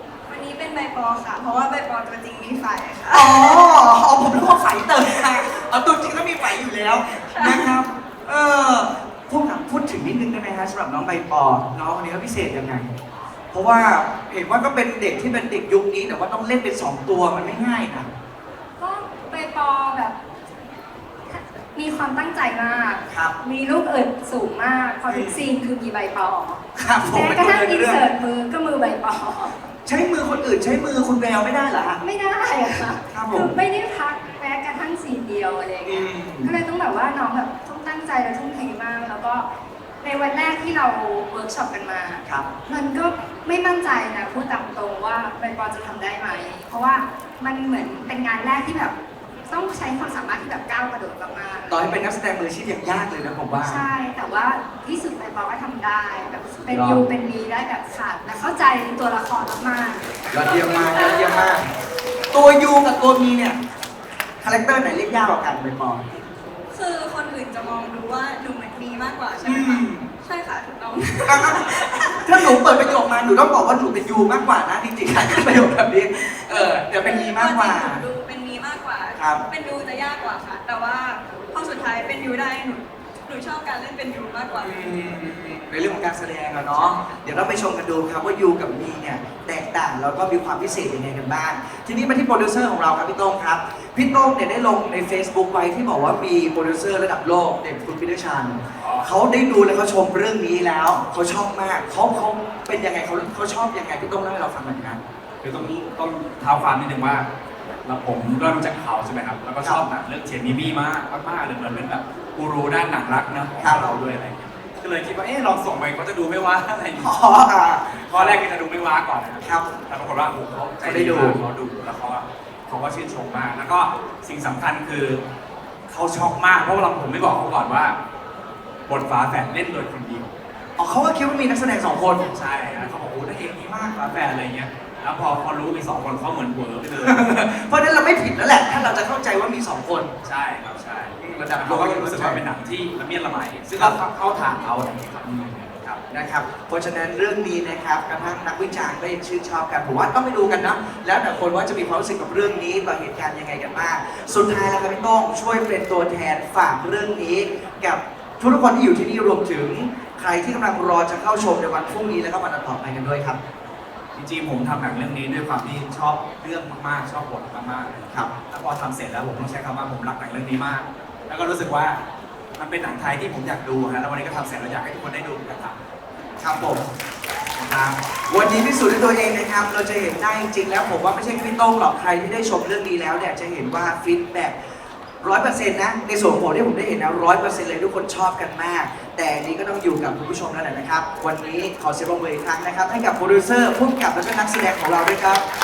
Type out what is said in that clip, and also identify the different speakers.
Speaker 1: วันนี้เป็นใบปอค่ะ เพราะว่าใบปอตัวจริงมีฝ่ายค่ะ
Speaker 2: อ๋ออ๋อผมรู้ว่าฝ่ายเติมนะเอาตัวจริงแล้วมีฝ่ายอยู่แล้วนะครับ เออ พูดพูดถึงนิดนึงได้ไหมฮะสำหรับน้องใบปอ น้องคนนี้เขาพิเศษยังไง เพราะว่าเห็นว่าก็เป็นเด็กที่เป็นเด็กยุคนี้แต่ว่าต้องเล่นเป็นสองตัวมันไม่ง่ายนะ
Speaker 3: ก็ใบปอแบบ มีความตั้งใจมาก
Speaker 2: ครับ
Speaker 3: มีลูกเอิดสูงมากพอทุกซีนคือมีใบปอ
Speaker 2: ครับผม
Speaker 3: แม้
Speaker 2: เป็น
Speaker 3: กระ
Speaker 2: คน
Speaker 3: ทั่ง
Speaker 2: เดิน
Speaker 3: อิน
Speaker 2: เรื่อง
Speaker 3: เสิร์ตมือก็มือใบปอ
Speaker 2: ใช้มือคนอื่นใช้มือคุณแววไม่ได้เหรอฮะ
Speaker 3: ไม่ได้อะค่ะ
Speaker 2: ครับผม
Speaker 3: คือไม่ได้พักแม้กระทั่งซีนเดียวอะไรอย่างเงี้ย
Speaker 2: อืม
Speaker 3: ก็เลยต้องแบบว่าน้องแบบต้องตั้ง ใจและทุ่มเทมากแล้วก็ในวันแรกที่เราเวิร์กช็อปกันมา
Speaker 2: ครับ
Speaker 3: มันก็ไม่มั่นใจนะพูดตามตรงว่าใบปอจะทำได้ไหม เพราะว่ามันเหมือนเป็นงานแรกที่แบบต้องใช้ความสามารถที่แบบก้าวกระโดดมากๆ
Speaker 2: ต่อให้เป็นนักแสดงมืออาชีพยังยากเลยนะผมว่า
Speaker 3: ใช่ แต่ว่าที่สุดไปบอกว่าทำได้แบบเป็น
Speaker 2: ยอด
Speaker 3: ยูเป็นมีได้แบบขาดและเข้าใจตัวละครมาก
Speaker 2: ยอดเยี่ยมมากยอดเยี่ยมมาก ตัวยูกับตัวมีเนี่ยคาแรคเตอร์ไหนเรียกยากกว่ากันเป็นปอ
Speaker 1: คื อคนอื่นจะมองดูว่าหนูเหมือนมีมากกว่าใช่ไหมคะ
Speaker 2: อืม
Speaker 1: ใช่ค่ะถูกต้อง
Speaker 2: อะถ้าหนูเปิดประโยคมาหนูต้องบอกว่าหนูเป็นยูมากกว่านะจริงๆค่ะประโยคแบบนี้ เออเดี๋ยวเป็นมีมากกว่า
Speaker 1: หนูดูเป็นมีมากกว่า
Speaker 2: ครับ
Speaker 1: เป็นดูจะยากกว่าค่ะ แต่ว่าพอสุดท้ายเป็นยูได้หนู หนูชอบการเล่นเป็นยูมากกว่า
Speaker 2: ในเรื่องของการแสดงอะเนาะ เดี๋ยวเราไปชมกันดูครับว่ายูกับมีเนี่ยแตกต่างแล้วก็มีความพิเศษยังไงกันบ้าง ทีนี้มาที่โปรดิวเซอร์ของเราครับพี่โต้งครับ พี่โต้งเนี่ยได้ลงใน Facebook ไว้ที่บอกว่ามีโปรดิวเซอร์ระดับโลกเด็กคุณพิทชันเขาได้ดูและเขาชมเรื่องนี้แล้วเขาชอบมากเขาเขาเป็นยังไงเขาเขาชอบยังไงพี่โต้งเล่าให้เราฟังหน่อยครับ
Speaker 4: คือต้องต้องเท้าความนิดนึงว่าเราผมก็รู้จักเขาใช่ไหมครับ แล้วก็ชอบหนังเรื่องเชนนีมี่มากมากๆเลยเหมือนเป็นแบบ กูรูด้านหนังรักเนอะของ
Speaker 2: ครับ
Speaker 4: เราด้วยอะไรอย่างเงี้ยก็เลยคิดว่าเอ๊ะลองส่งไปเขาจะดูไม่ว่าอะไรอย่างเงี้
Speaker 2: อ๋
Speaker 4: ย
Speaker 2: ออ่า
Speaker 4: ข้อแรกก็จะดูไม่ว่าก่อนนะครับ
Speaker 2: ครับ
Speaker 4: แต่ปรากฏว่าโอ้โหเขาใจ
Speaker 2: เขาได้
Speaker 4: ดี
Speaker 2: ดู
Speaker 4: มากเขาดูแล้วเขาก็เขาก็ชื่นชมมาก แล้วก็สิ่งสำคัญคือเขาช็อกมาก เพราะว่าเราผมไม่บอกเขาก่อนว่า บทฝาแฝดเล่นโดยคนเดียว
Speaker 2: อ๋อเขาก็คิดว่ามีนักแสดงสองคน
Speaker 4: ใช่แล้วเขาบอกโอ้ได้เอกดีมากฝาแฝดอะไรเงี้ย แล้วพอพอรู้มีสองคนเขาเหมือนเวอร์ไปเลย
Speaker 2: เพราะฉะนั้นเราไม่ผิดแล้วแหละ ถ้าเราจะเข้าใจว่ามีสองคน
Speaker 4: ใช่ครับใช่
Speaker 2: ระดับ
Speaker 4: เขาก็รู้สึกว่าเป็นหนังที่ละเมียดละไมซึ่ง
Speaker 2: ครั
Speaker 4: เรา
Speaker 2: บ
Speaker 4: เข้าทางเขาอย่างนี้ครับครับ
Speaker 2: นะครับ เพราะฉะนั้นเรื่องนี้นะครับกระทั่งนักวิจารณ์ก็ยังชื่นชอบกันผมว่าต้องไปดูกันนะ แล้วแต่คนว่าจะมีความรู้สึกกับเรื่องนี้ต่อเหตุการณ์ยังไงกันบ้าง สุดท้ายแล้วครับพี่โต้องช่วยเป็นตัวแทนฝากเรื่องนี้ กับทุกๆคนที่อยู่ที่นี่รวมถึง ใครที่กำลังรอจะเข้าชมในวันพรุ่งนี้แล้วก็วันต่อไปกันด้วยครับ
Speaker 4: จริงๆผมทำหนังเรื่องนี้ด้วยความที่ชอบเรื่องมากๆ ชอบบทมากๆ
Speaker 2: ครับ
Speaker 4: แล้วพอทำเสร็จแล้วผมต้องใช้คำว่าผมรักหนังเรื่องนี้มาก แล้วก็รู้สึกว่ามันเป็นหนังไทยที่ผมอยากดูฮะแล้ววันนี้ก็ทำเสร็จแล้วอยากให้ทุกคนได้ดูกันครับ
Speaker 2: ครับผมครับวันนี้พิสูจน์ด้วยตัวเองนะครับ เราจะเห็นได้จริงๆแล้วผมว่าไม่ใช่พี่โต้งหรอกใครที่ได้ชมเรื่องนี้แล้วเนี่ยจะเห็นว่าฟีดแบ็กร้อยเปอร์เซ็นต์นะ ในส่วนของผมที่ผมได้เห็นนะร้อยเปอร์เซ็นต์เลยทุกคนชอบกันมาก แต่นนี้ก็ต้องอยู่กับคุณผู้ชมแล้วแหละนะครับ วันนี้ขอเสียงปรบมืออีกครั้งนะครับ ให้กับโปรดิวเซอร์ผู้กำกับและก็นักแสดงของเราด้วยครับ